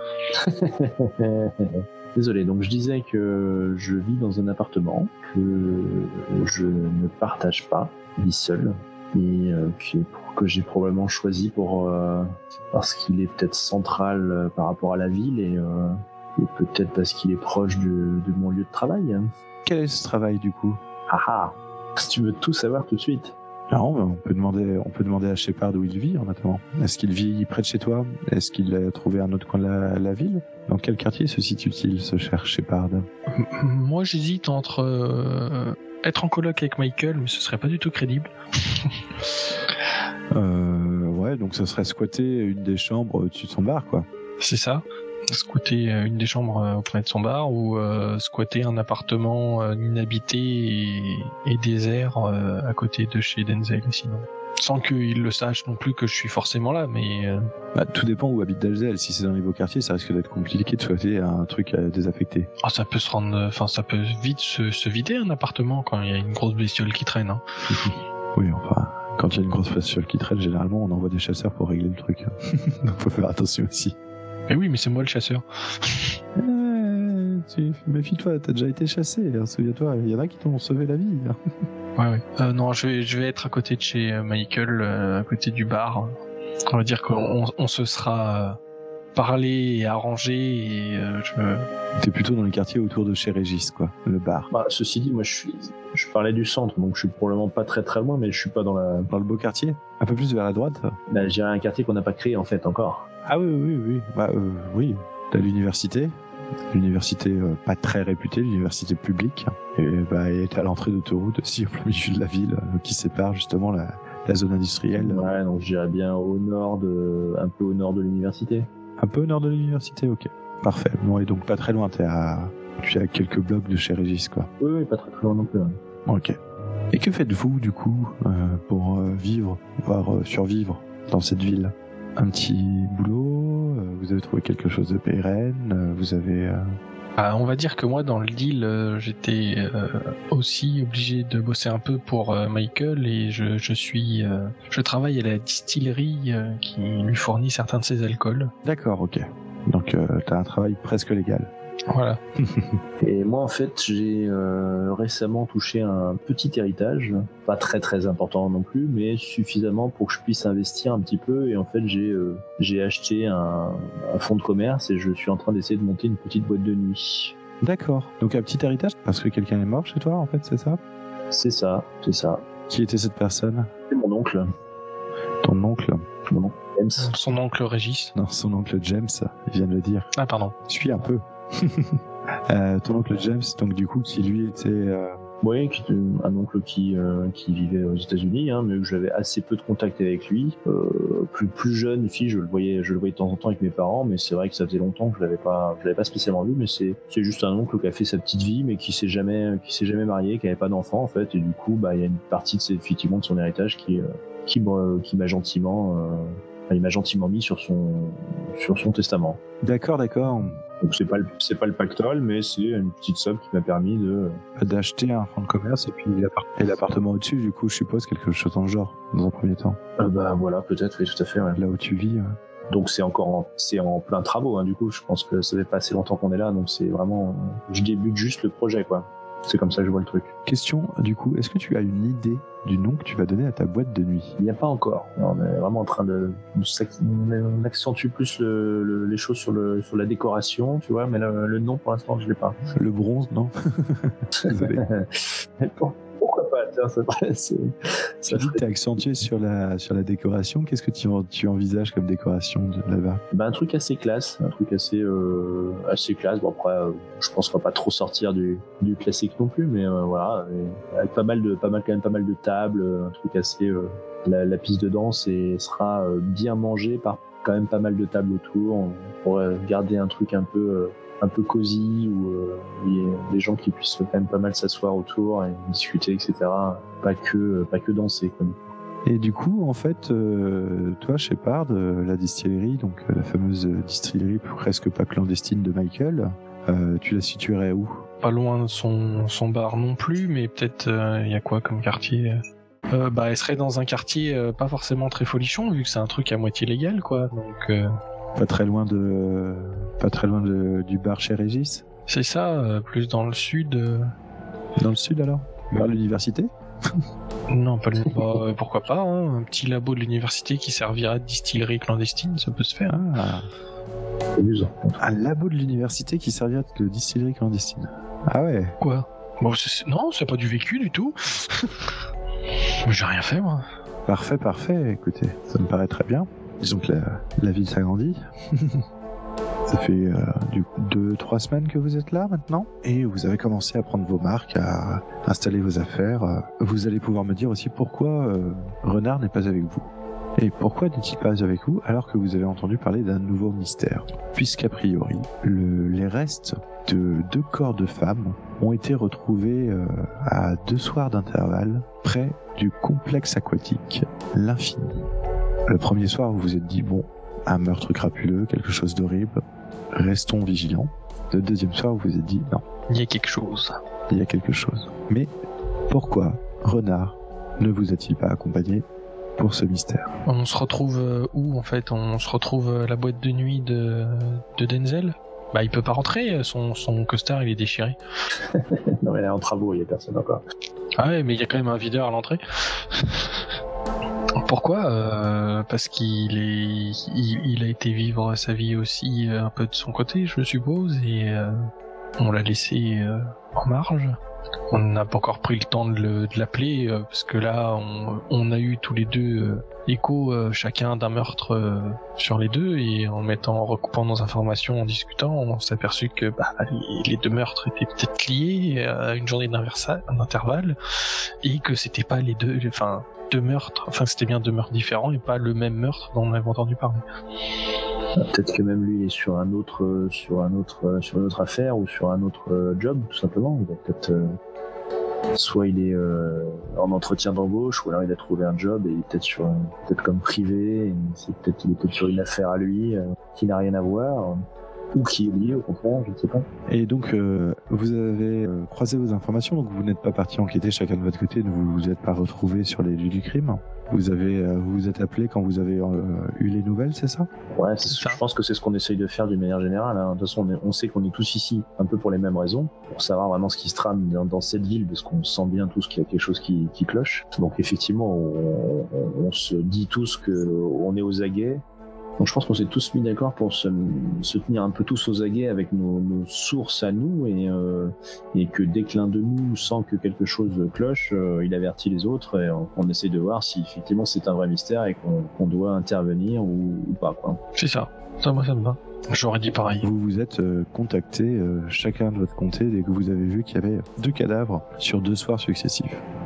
Euh, Désolé, donc je disais que je vis dans un appartement, que je ne partage pas, je vis seul, et euh, qui est- que j'ai probablement choisi pour euh, parce qu'il est peut-être central euh, par rapport à la ville et, euh, et peut-être parce qu'il est proche de, de mon lieu de travail. hein. Quel est ce travail du coup Ah ah Si tu veux tout savoir tout de suite. Non, mais Ah, on peut demander, on peut demander à Shepard où il vit en attendant. Est-ce qu'il vit près de chez toi Est-ce qu'il a trouvé un autre coin de la, la ville Dans quel quartier se situe-t-il, ce cher Shepard M- Moi, j'hésite entre euh, être en coloc avec Michael, mais ce serait pas du tout crédible. Euh, ouais, donc ça serait squatter une des chambres au-dessus de son bar, quoi. C'est ça Squatter euh, une des chambres euh, auprès de son bar ou euh, squatter un appartement euh, inhabité et, et désert euh, à côté de chez Denzel, sinon. Sans qu'il le sache non plus que je suis forcément là, mais euh, Bah, tout dépend où habite Dalzel. Si c'est dans les beaux quartiers, ça risque d'être compliqué de squatter un truc euh, désaffecté. ah, ça peut se rendre, enfin ça peut vite se, se vider un appartement quand il y a une grosse bestiole qui traîne. hein. Oui, enfin, quand il y a une grosse faciole qui traîne, généralement, on envoie des chasseurs pour régler le truc. donc faut faire attention aussi. Mais oui, mais c'est moi le chasseur. Eh, tu- Méfie-toi, t'as déjà été chassé, hein, souviens-toi. Il y en a qui t'ont sauvé la vie. hein. Ouais, ouais. Euh, non, je vais, je vais être à côté de chez euh, Michael, euh, à côté du bar. On va dire qu'on on- on se sera euh, parlé et arrangé et euh, je, T'es plutôt dans les quartiers autour de chez Régis, quoi, le bar. Bah, ceci dit, moi je suis, je parlais du centre, donc je suis probablement pas très très loin, mais je suis pas dans la, Dans le beau quartier Un peu plus vers la droite la j'ai un quartier qu'on n'a pas créé en fait encore. Ah oui, oui, oui. Bah, euh, oui. T'as l'université, l'université euh, pas très réputée, l'université publique, et bah, elle est à l'entrée d'autoroute aussi au plein milieu de la ville, euh, qui sépare justement la, la zone industrielle, euh, Ouais, donc je dirais bien au nord de, un peu au nord de l'université. un peu au nord de l'université, ok. Parfait. Bon, et donc pas très loin, t'es à, tu es à quelques blocs de chez Régis, quoi. Oui, oui, pas très très loin non plus. hein. Ok. Et que faites-vous du coup euh, pour euh, vivre, voire euh, survivre dans cette ville Un petit boulot euh, Vous avez trouvé quelque chose de pérenne euh, Vous avez euh, Ah, on va dire que moi, dans le deal, euh, j'étais euh, aussi obligé de bosser un peu pour euh, Michael et je, je suis, euh, je travaille à la distillerie euh, qui lui fournit certains de ses alcools. D'accord, ok. Donc euh, t'as un travail presque légal. Voilà. Et moi, en fait, j'ai euh, récemment touché un petit héritage, pas très très important non plus, mais suffisamment pour que je puisse investir un petit peu. Et en fait, j'ai euh, j'ai acheté un, un fonds de commerce et je suis en train d'essayer de monter une petite boîte de nuit. D'accord. Donc un petit héritage parce que quelqu'un est mort chez toi en fait, c'est ça C'est ça, c'est ça. Qui était cette personne C'est mon oncle. Ton oncle Mon oncle James. Son oncle Régis. Non, son oncle James, il vient de le dire. Ah, pardon. Suis un peu. Euh, ton oncle James, donc du coup, qui lui était. euh, Oui, qui était un oncle qui, euh, qui vivait aux États-Unis, hein, mais où j'avais assez peu de contact avec lui. Euh, plus, plus jeune, si, je le voyais, je le voyais de temps en temps avec mes parents, mais c'est vrai que ça faisait longtemps que je l'avais pas, je l'avais pas spécialement vu. Mais c'est, c'est juste un oncle qui a fait sa petite vie, mais qui s'est jamais, qui s'est jamais marié, qui avait pas d'enfant en fait, et du coup, bah, il y a une partie de ses, effectivement, de son héritage qui, euh, qui, me- qui m'a gentiment, euh, enfin, il m'a gentiment mis sur son, sur son testament. D'accord, d'accord. Donc c'est pas le, c'est pas le pactole, mais c'est une petite somme qui m'a permis de D'acheter un fonds de commerce et puis l'appart- et l'appartement au-dessus, du coup, je suppose quelque chose dans le genre, dans un premier temps. Euh, bah voilà, peut-être, oui, tout à fait. ouais. Là où tu vis. hein. ouais. Donc c'est encore en, c'est en plein travaux, hein, du coup, je pense que ça fait pas assez longtemps qu'on est là, donc c'est vraiment, je débute juste le projet, quoi. C'est comme ça que je vois le truc. Question, du coup, est-ce que tu as une idée du nom que tu vas donner à ta boîte de nuit Il n'y a pas encore. On est vraiment en train de, on s'ac- on accentue plus le- le- les choses sur le, sur la décoration, tu vois, mais le, le nom pour l'instant je l'ai pas. Le bronze, non Désolé. Mais pour- pourquoi pas tiens, ça, c'est- Tu ça dis que serait- t'es accentué sur la, sur la décoration. Qu'est-ce que tu, en- tu envisages comme décoration de- là-bas bah, un truc assez classe, un truc assez euh, assez classe. Bon après, euh, je pense qu'on va pas trop sortir du, du classique non plus, mais euh, voilà, euh, avec pas mal de pas mal quand même pas mal de tables, euh, un truc assez euh, la, la piste de danse et sera euh, bien mangée par quand même pas mal de tables autour. On pourrait garder un truc un peu euh, un peu cosy où euh, il y a des gens qui puissent quand même pas mal s'asseoir autour et discuter, etc. Pas que pas que danser. Quoi. Et du coup, en fait, euh, toi, Shepard, euh, la distillerie, donc euh, la fameuse distillerie presque pas clandestine de Michael, euh, tu la situerais où Pas loin de son, son bar non plus, mais peut-être euh, il y a quoi comme quartier euh, bah, elle serait dans un quartier euh, pas forcément très folichon vu que c'est un truc à moitié légal quoi. Donc euh, Pas très loin de, pas très loin de- du bar chez Régis c'est ça, euh, plus dans le sud. euh, Dans le sud alors Vers l'université Non, pas le... bah, euh, pourquoi pas hein, Un petit labo de l'université qui servira de distillerie clandestine, ça peut se faire. Ah, C'est amusant. un labo de l'université qui servirait de distillerie clandestine. Ah ouais Quoi bon, c'est- c'est- Non, c'est pas du vécu du tout. J'ai rien fait moi. Parfait, parfait. Écoutez, ça me paraît très bien. Disons que la, la ville s'agrandit. ça fait euh, du coup deux, trois semaines que vous êtes là maintenant. Et vous avez commencé à prendre vos marques, à installer vos affaires. Euh, Vous allez pouvoir me dire aussi pourquoi euh, Renard n'est pas avec vous. Et pourquoi n'est-il pas avec vous alors que vous avez entendu parler d'un nouveau mystère Puisqu'a priori, le- les restes de deux corps de femmes ont été retrouvés euh, à deux soirs d'intervalle près du complexe aquatique, l'infini. Le premier soir, vous vous êtes dit, bon, un meurtre crapuleux, quelque chose d'horrible, restons vigilants. Le deuxième soir, vous vous êtes dit, non, Il y a quelque chose. il y a quelque chose. Mais pourquoi Renard ne vous a-t-il pas accompagné pour ce mystère On se retrouve euh, où en fait On se retrouve euh, à la boîte de nuit de, de Denzel Bah il peut pas rentrer, euh, son, son costard il est déchiré. non mais elle est en travaux, il y a personne encore. Ah ouais, mais il y a quand même un videur à l'entrée. Pourquoi Euh, Parce qu'il est, il, il a été vivre sa vie aussi euh, un peu de son côté, je suppose, et euh, on l'a laissé euh, en marge. On n'a pas encore pris le temps de le- de l'appeler euh, parce que là, on, on a eu tous les deux euh, écho euh, chacun d'un meurtre euh, sur les deux et en mettant, en recoupant nos informations, en discutant, on s'est aperçu que bah, les- les deux meurtres étaient peut-être liés euh, à une journée d'inversa- d'intervalle et que c'était pas les deux, enfin deux meurtres, enfin c'était bien deux meurtres différents et pas le même meurtre dont on avait entendu parler. Peut-être que même lui il est sur un autre, euh, sur un autre, euh, sur une autre affaire ou sur un autre euh, job tout simplement. Il a peut-être, euh, soit il est euh, en entretien d'embauche ou alors il a trouvé un job et il est peut-être sur, un- peut-être comme privé. et C'est peut-être qu'il est peut-être sur une affaire à lui euh, qui n'a rien à voir euh, ou qui est lié au contraire, je ne sais pas. Et donc, euh, vous avez euh, croisé vos informations, donc vous n'êtes pas parti enquêter chacun de votre côté, ne vous, vous êtes pas retrouvé sur les lieux du crime. Vous avez, euh, vous, vous êtes appelé quand vous avez euh, eu les nouvelles, c'est ça Ouais, c'est- C'est ça. je pense que c'est ce qu'on essaye de faire d'une manière générale. hein. De toute façon, on, est- on sait qu'on est tous ici un peu pour les mêmes raisons, pour savoir vraiment ce qui se trame dans, dans cette ville, parce qu'on sent bien tous qu'il y a quelque chose qui, qui cloche. Donc effectivement, on, on- on se dit tous que on est aux aguets. Donc je pense qu'on s'est tous mis d'accord pour se, se tenir un peu tous aux aguets avec nos, nos sources à nous et, euh, et que dès que l'un de nous sent que quelque chose cloche, euh, il avertit les autres et on, on essaie de voir si effectivement c'est un vrai mystère et qu'on qu'on doit intervenir ou, ou pas. Quoi. C'est ça. Ça, moi, ça me va. J'aurais dit pareil. Vous vous êtes euh, contacté euh, chacun de votre comté dès que vous avez vu qu'il y avait deux cadavres sur deux soirs successifs.